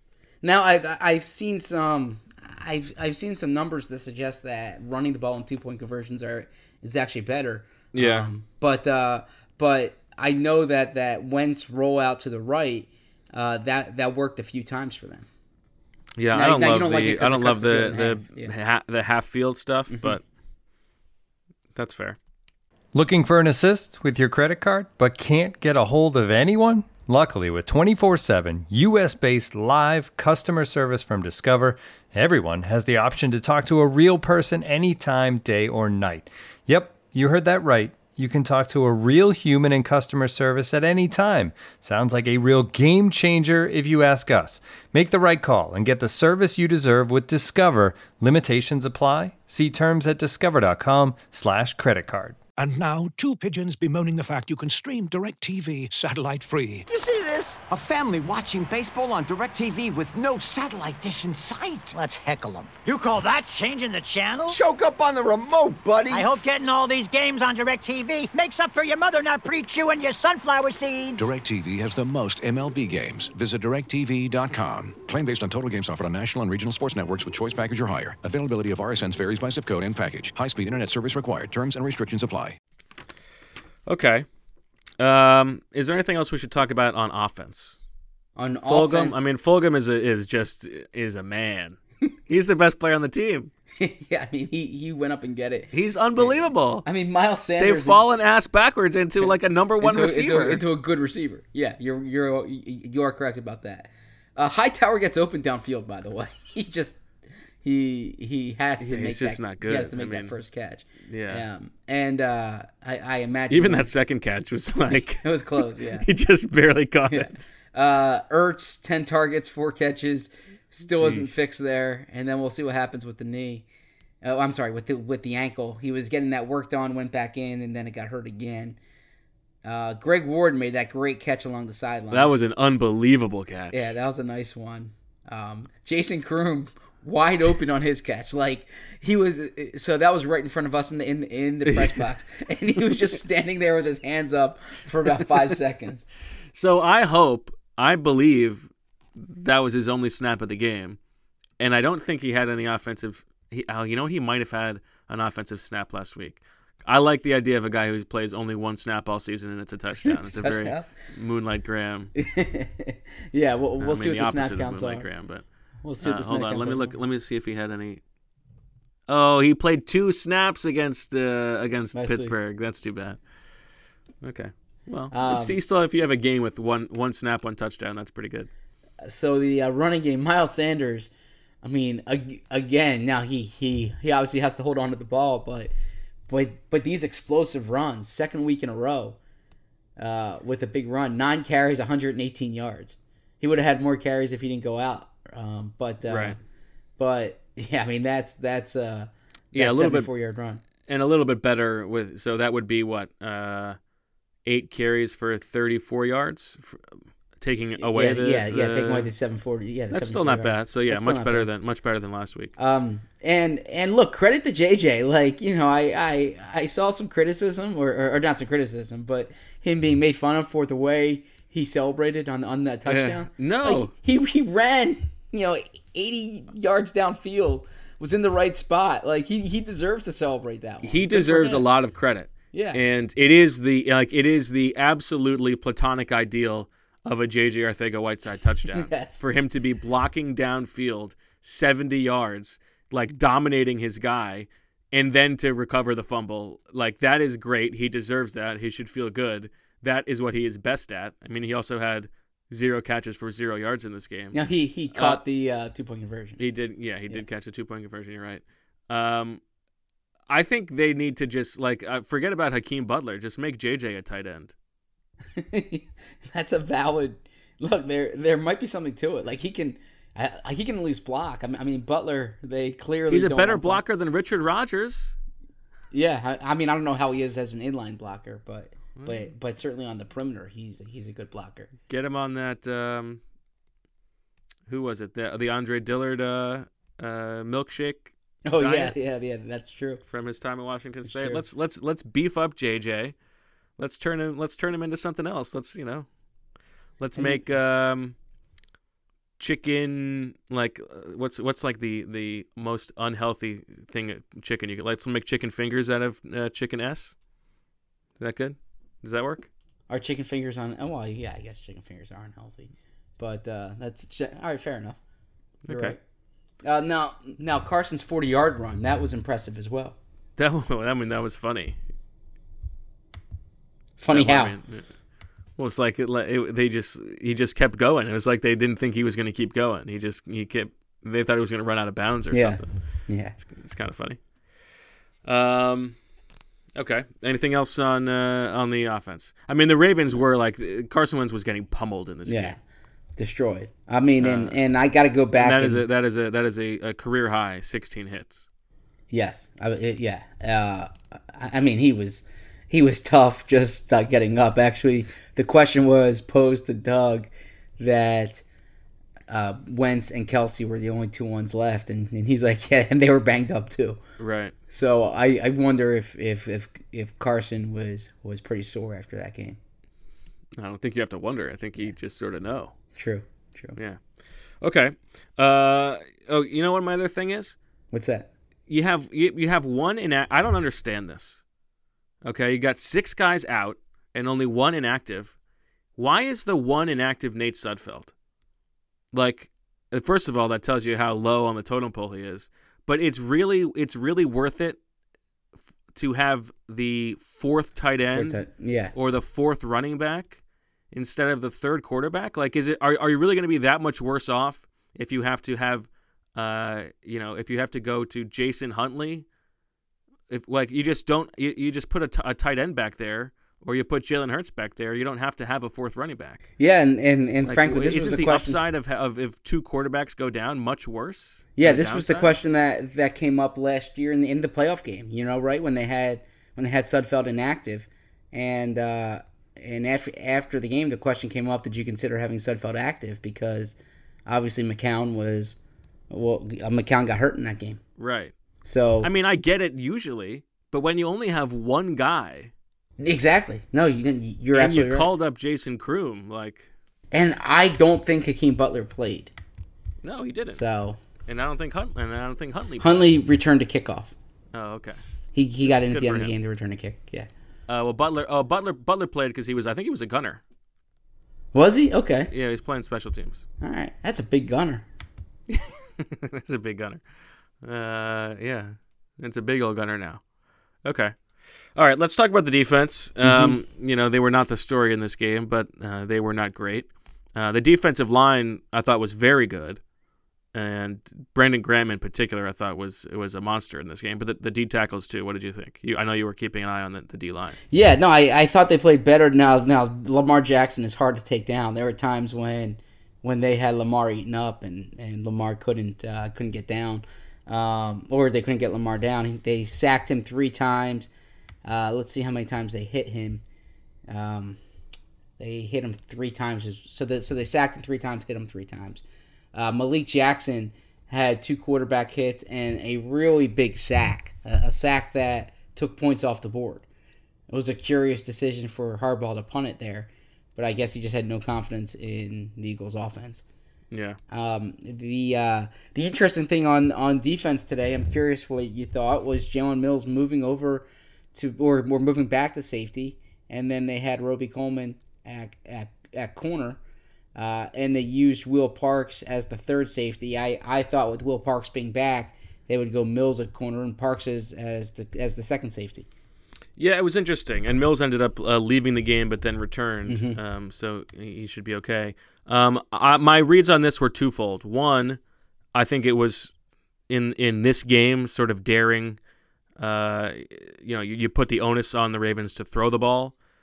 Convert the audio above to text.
Now I've I've seen some I've I've seen some numbers that suggest that running the ball in two point conversions are is actually better. Yeah. Um, but uh, but I know that that Wentz rollout to the right uh, that that worked a few times for them. Yeah, Now- I don't love don't like it the 'cause I don't love the the the half, yeah. Mm-hmm. ha- the half field stuff, but that's fair. Looking for an assist with your credit card but can't get a hold of anyone? Luckily, with 24 7 US based live customer service from Discover, everyone has the option to talk to a real person anytime, day or night. Yep, you heard that right. You can talk to a real human in customer service at any time. Sounds like a real game changer if you ask us. Make the right call and get the service you deserve with Discover. Limitations apply. See terms at discover.com/slash credit card. And now, two pigeons bemoaning the fact you can stream DirecTV satellite free. You see this? A family watching baseball on DirecTV with no satellite dish in sight. Let's heckle them. You call that changing the channel? Choke up on the remote, buddy. I hope getting all these games on DirecTV makes up for your mother not pre-chewing your sunflower seeds. DirecTV has the most MLB games. Visit DirecTV.com. Claim based on total games offered on national and regional sports networks with choice package or higher. Availability of RSNs varies by zip code and package. High speed internet service required. Terms and restrictions apply. Okay. Um, is there anything else we should talk about on offense? On Fulgham, offense, I mean, Fulgham is a, is just is a man. He's the best player on the team. yeah, I mean he he went up and get it. He's unbelievable. I mean Miles Sanders. They've fallen ass backwards into like a number one into, into- receiver. into, a good receiver. Yeah, you're you're you are correct about that. Uh, Hightower gets open downfield. By the way, he just he he has to Yeah, make that, not He has to I make mean, that first catch. yeah. Um, and uh, I, I imagine Even that second catch was like it was close. Yeah. he just barely caught Yeah. it. Uh, Ertz, 10 targets, 4 catches. Still wasn't fixed there. And then we'll see what happens with the knee. Oh, I'm sorry, with the with the ankle. He was getting that worked on, went back in, and then it got hurt again. Uh, Greg Ward made that great catch along the sideline. That was an unbelievable catch. yeah, that was a nice one. Um, Jason Croom wide open on his catch, like he was. So that was right in front of us in the in, in the press box, and he was just standing there with his hands up for about five seconds. So I hope, I believe that was his only snap of the game, and I don't think he had any offensive. He, oh, you know, he might have had an offensive snap last week. I like the idea of a guy who plays only one snap all season and it's a touchdown. It's a very Moonlight Graham. yeah, we'll, we'll I see what the the snap counts Moonlight are. Graham, but We'll see uh, hold on. Let me look. Let me see if he had any. Oh, he played two snaps against uh, against. Pittsburgh. That's too bad. Okay. Well, Um, still if you have a game with one one snap, one touchdown, that's pretty good. so the uh, running game, Miles Sanders. I mean, ag- again, now he he he obviously has to hold on to the ball, but but but these explosive runs, second week in a row, uh, with a big run, nine carries, 118 yards. He would have had more carries if he didn't go out. Um, but uh, Right. But yeah, I mean that's that's uh Yeah, a little bit- 74 yard run. And a little bit better with so that would be what uh, eight carries for thirty four yards, f taking away yeah, the yeah, yeah, taking away the 740. Yeah, the That's still not yard. bad. So yeah, That's much better bad. than much better than last week. Um, and and look, credit to JJ. Like you know, I I, I saw some criticism, or, or or not some criticism, but him being made fun of for the way he celebrated on on that touchdown. No. Like, he he ran, you know, eighty yards downfield, was in the right spot. Like he he deserves to celebrate that one. he deserves a lot of credit. Yeah. And it is the like it is the absolutely platonic ideal of a JJ Arcega-Whiteside touchdown. Yes. For him to be blocking downfield 70 yards, like dominating his guy, and then to recover the fumble. Like that is great. He deserves that. He should feel good. That is what he is best at. I mean, he also had zero catches for zero yards in this game. Now he he caught the uh, two point conversion. He did, yeah, he did catch a two point conversion. You're right. Um, I think they need to just like uh, forget about Hakeem Butler. Just make JJ a tight end. That's a valid look. There there might be something to it. Like he can. I, I- he can at least block. I mean, I mean Butler. They clearly He's a better blocker than Richard Rodgers. Yeah, I, I mean I don't know how he is as an inline blocker, but But but certainly on the perimeter he's he's a good blocker. Get him on that. Um, who was it? The the Andre Dillard uh, uh, milkshake. Oh yeah, yeah, yeah. That's true. From his time at Washington State. true. Let's let's let's beef up JJ. Let's turn him. Let's turn him into something else. Let's you know. Let's make um, chicken like uh, what's what's like the the most unhealthy thing chicken you could let's make chicken fingers out of uh, chicken s is that good does that work Our chicken fingers on. Oh well, yeah, I guess chicken fingers are unhealthy, but uh, that's all right. Fair enough. You're Okay. right. Uh, now now Carson's forty yard run that was impressive as well. that i mean that was funny Funny That how. one, well it's like it, it, they just he just kept going it was like they didn't think he was going to keep going he just he kept they thought he was going to run out of bounds or Yeah. something Yeah. it's kind of funny um okay anything else on uh, on the offense i mean the ravens were like carson wentz was getting pummeled in this Yeah. game Destroyed. I mean, and and I got to go back. And that is and- a, that is a that is a, a career high 16 hits Yes, I, it, yeah. Uh, I I mean, he was he was tough just uh, getting up. Actually, the question was posed to Doug that uh, Wentz and Kelce were the only two ones left, and, and he's like, yeah, and they were banged up too. right So I, I wonder if, if if if Carson was was pretty sore after that game. i don't think you have to wonder i think you just sort of know True, true. yeah okay uh oh you know what my other thing is What's that? you have you, you have one in I don't understand this. Okay, you got six guys out and only one inactive. Why is the one inactive Nate Sudfeld? Like, uh, first of all, that tells you how low on the totem pole he is. But it's really it's really worth it f- to have the fourth tight end tight- yeah. or the fourth running back instead of the third quarterback. Like, is it are are you really going to be that much worse off if you have to have uh, you know, if you have to go to Jason Huntley, if like you just don't, you, you just put a, t- a tight end back there, or you put Jalen Hurts back there. You don't have to have a fourth running back. Yeah, and and, and Like, frankly, this isn't was the question. upside of of if two quarterbacks go down much worse? Yeah, this was the question that that came up last year in the in the playoff game. You know, right when they had when they had Sudfeld inactive, and uh, and after after the game, the question came up: Did you consider having Sudfeld active? Because obviously McCown was well, uh, McCown got hurt in that game. Right. So I mean, I get it usually, but when you only have one guy, exactly, no, you didn't- you're and absolutely you right. called up Jason Croom, like, and I don't think Hakeem Butler played. no, he didn't. So and I don't think Hunt, and I don't think Huntley. Huntley returned to kickoff. Oh, okay. He he got in at the end of the game to return a kick. Yeah. Uh, well, Butler. Oh, Butler. Butler played because he was. I think he was a gunner. Was he? Okay. Yeah, he's playing special teams. All right. That's a big gunner. That's a big gunner. Uh, yeah, it's a big old gunner now. Okay. All right, let's talk about the defense. Um, You know, they were not the story in this game, but uh, they were not great. Uh, the defensive line I thought was very good, and Brandon Graham in particular I thought was was a monster in this game. But the, the D tackles too. What did you think? You, I know you were keeping an eye on the, the D line. Yeah, no, I, I thought they played better. Now, now Lamar Jackson is hard to take down. There were times when when they had Lamar eaten up and, and Lamar couldn't uh, couldn't get down, um, or they couldn't get Lamar down. They sacked him three times. Uh, let's see how many times they hit him. Um, they hit him three times. So that so they sacked him three times, hit him three times. Uh, Malik Jackson had two quarterback hits and a really big sack, a, a sack that took points off the board. It was a curious decision for Harbaugh to punt it there, but I guess he just had no confidence in the Eagles' offense. Yeah. Um, the uh, the interesting thing on, on defense today, I'm curious what you thought was Jalen Mills moving over to or, or moving back to safety, and then they had Robey-Coleman at at, at corner, uh, and they used Will Parks as the third safety. I, I thought with Will Parks being back, they would go Mills at corner and Parks as, as the as the second safety. Yeah, it was interesting. And Mills ended up uh, leaving the game, but then returned. Mhm. Um, so he he should be okay. Um, I, my reads on this were twofold. One, I think it was in in this game sort of daring. Uh, you know, you, you put the onus on the Ravens to throw the ball,